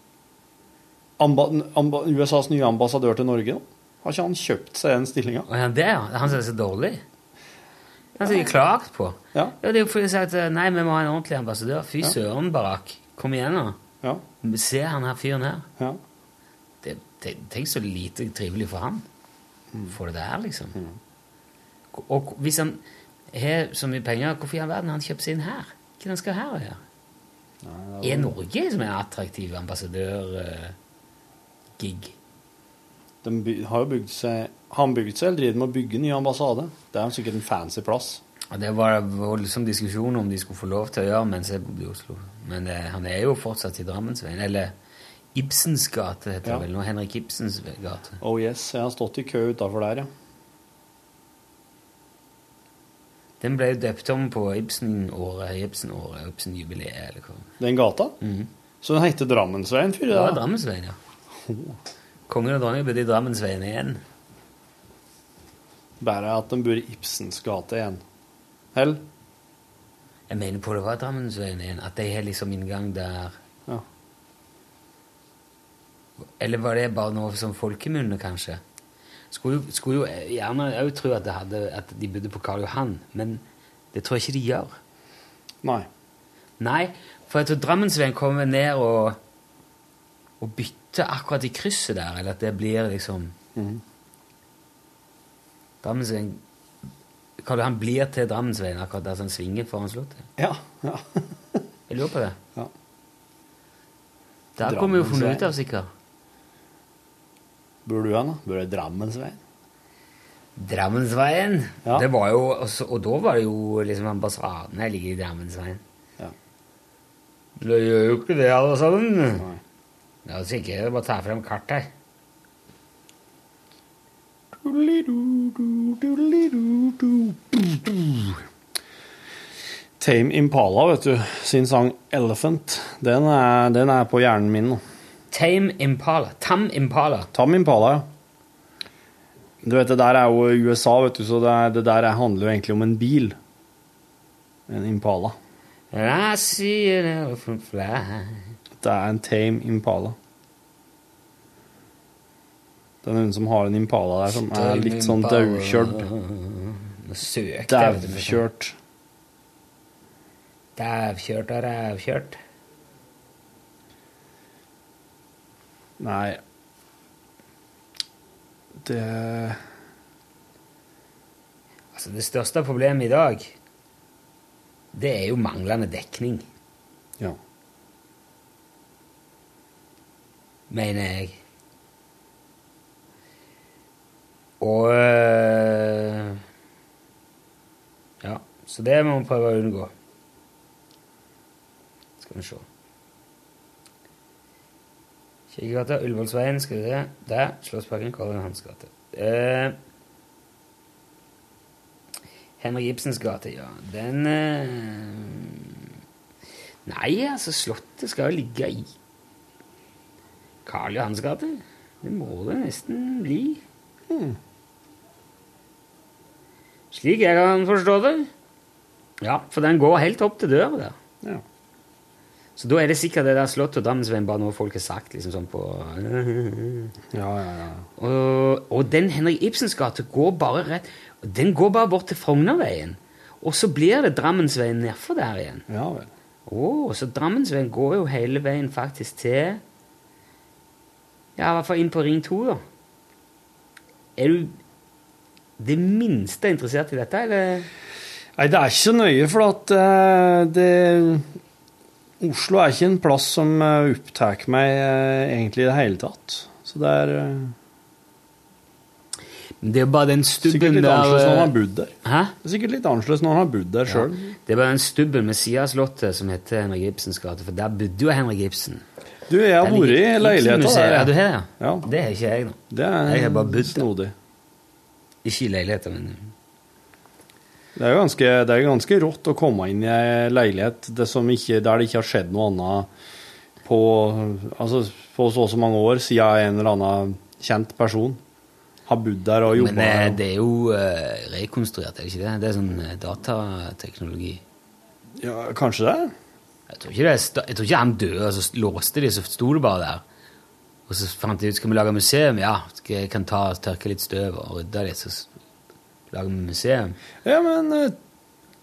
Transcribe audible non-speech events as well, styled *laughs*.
amba, amba, USAs nye ambassadør til Norge, da? Har ikke han kjøpt seg den stillinga? Å, er han det, ja? Han som er så dårlig? Altså, de klagde på. Ja. Ja, det er jo fordi de sier at eh, nei, vi må ha en ordentlig ambassadør. Fy Ja. søren, Barak. Kom igjen, nå. Ja. Se han her fyren her. Ja. Det, te- tenk så lite trivelig for han. For det der, liksom. Og, og hvis han har så mye penger, hvorfor i all verden har han kjøpt seg inn her? Hva han skal her og gjøre? Er Norge som en attraktiv eh, ambassadør-gig? De by har jo bygd seg Han bygd seg eller driver med å bygge ny ambassade. Det er jo sikkert en fancy plass. Og Det var voldsom diskusjon om de skulle få lov til å gjøre mens jeg bodde i Oslo. Men eh, han er jo fortsatt i Drammensveien. Eller Ibsens gate, heter Ja. det vel nå. Henrik Ibsens gate. Oh yes, jeg har stått i kø utafor der, ja. Den ble jo døpt om på Ibsen-året, Ibsen-året, Ibsen-jubileet, eller hva. Den gata. Så den heter Drammensveien før i Det var dag? Drammensveien, ja. Kongen og dronningen bodde i Drammensveien igjen. Bare at de bor i Ibsens gate igjen. Hell? Jeg mener på det var Drammensveien igjen, at de har liksom inngang der. Ja. Eller var det bare noe som folkemunne, kanskje? Skulle, jo- skulle jo eh, gjerne òg tro at, det hadde- at de bodde på Karl Johan, men det tror jeg ikke de gjør. Nei. Nei, for jeg tror Drammensveien kommer ned og, og bytter akkurat i krysset der, eller at det blir liksom Drammensveien Karl Johan blir til Drammensveien akkurat der som svinger foran Slottet. Ja. ja. *laughs* Jeg lurer på det. Ja. Der kommer jo funnet Drammensveien. ut av, sikkert. Bor du hen, da? Bor du i Drammensveien? Drammensveien. Det var jo, og, så, og da var det jo liksom ambassaden her ligger i Drammensveien. Ja. Det gjør jo ikke det, alle sammen. Det er sikkert bare å ta frem kart her. Tame Impala, vet du, sin sang 'Elephant', den er, den er på hjernen min nå. Tame Impala. Tam Impala. Tam Impala, ja. Du vet, det der er jo USA, vet du, så det, er, det der er- handler jo egentlig om en bil. En Impala. And I see an elephant fly. Det er en Tame Impala. Det er noen som har en Impala der som er litt sånn daukjørt. Søkt. Daukjørt. Dævkjørt og rævkjørt. Nei Det Altså, det største problemet i dag, det er jo manglende dekning. Ja. Mener jeg. Og øh, Ja, så det må vi prøve å unngå. Skal vi se Kirkegata, Ullevålsveien, skal vi se. Der. Slottsparken, Karl Johans gate. Eh, Henrik Ibsens gate, ja. Den eh, Nei, altså, Slottet skal jo ligge i Karl Johans gate. Det må det nesten bli. Slik jeg kan forstå det. Ja, for den går helt opp til døra der. Ja. Så da er det sikkert det der Slottet og Drammensveien bare noe folk har sagt liksom sånn på *laughs* Ja, ja, ja. og, og den Henrik Ibsens gate går bare rett Den går bare bort til Frognerveien. Og så blir det Drammensveien nedfor der igjen. Ja vel. Å, så Drammensveien går jo hele veien faktisk til Ja, i hvert fall inn på Ring 2, da. Er du det minste interessert i dette, eller? Nei, det er ikke så nøye, for at eh, det Oslo er ikke en plass som eh, opptar meg eh, egentlig i det hele tatt. Så det er eh, Det er bare den stubben sikkert litt der, annerledes når eh, man har bodd der. Hæ? Det er sikkert litt annerledes når man har bodd der sjøl. Det er bare den stubben ved siden av slottet som heter Henrik Ibsens gate, for der bodde jo Henrik Ibsen. Du, jeg har Der vært ligger i leiligheta Ibsen-museet. der. Ja, du har det? Ja. Det har ikke jeg, nå. Det er Jeg har bare bodd der. snodig. Ikke i leiligheta, men Det er jo ganske, det er ganske rått å komme inn i ei leilighet det som ikke, der det ikke har skjedd noe annet på, altså, på så og så mange år, siden en eller annen kjent person har bodd der og jobba Men eh, der. det er jo eh, rekonstruert, er det ikke det? Det er sånn eh, datateknologi. Ja, kanskje det? Jeg tror ikke, det, er sta- jeg tror ikke han døde, og så låste de, så sto det bare der. Og så fant de ut skal vi lage museum. Ja, skal jeg kan ta, tørke litt støv og rydde litt, så s- lager vi museum. Ja, men eh,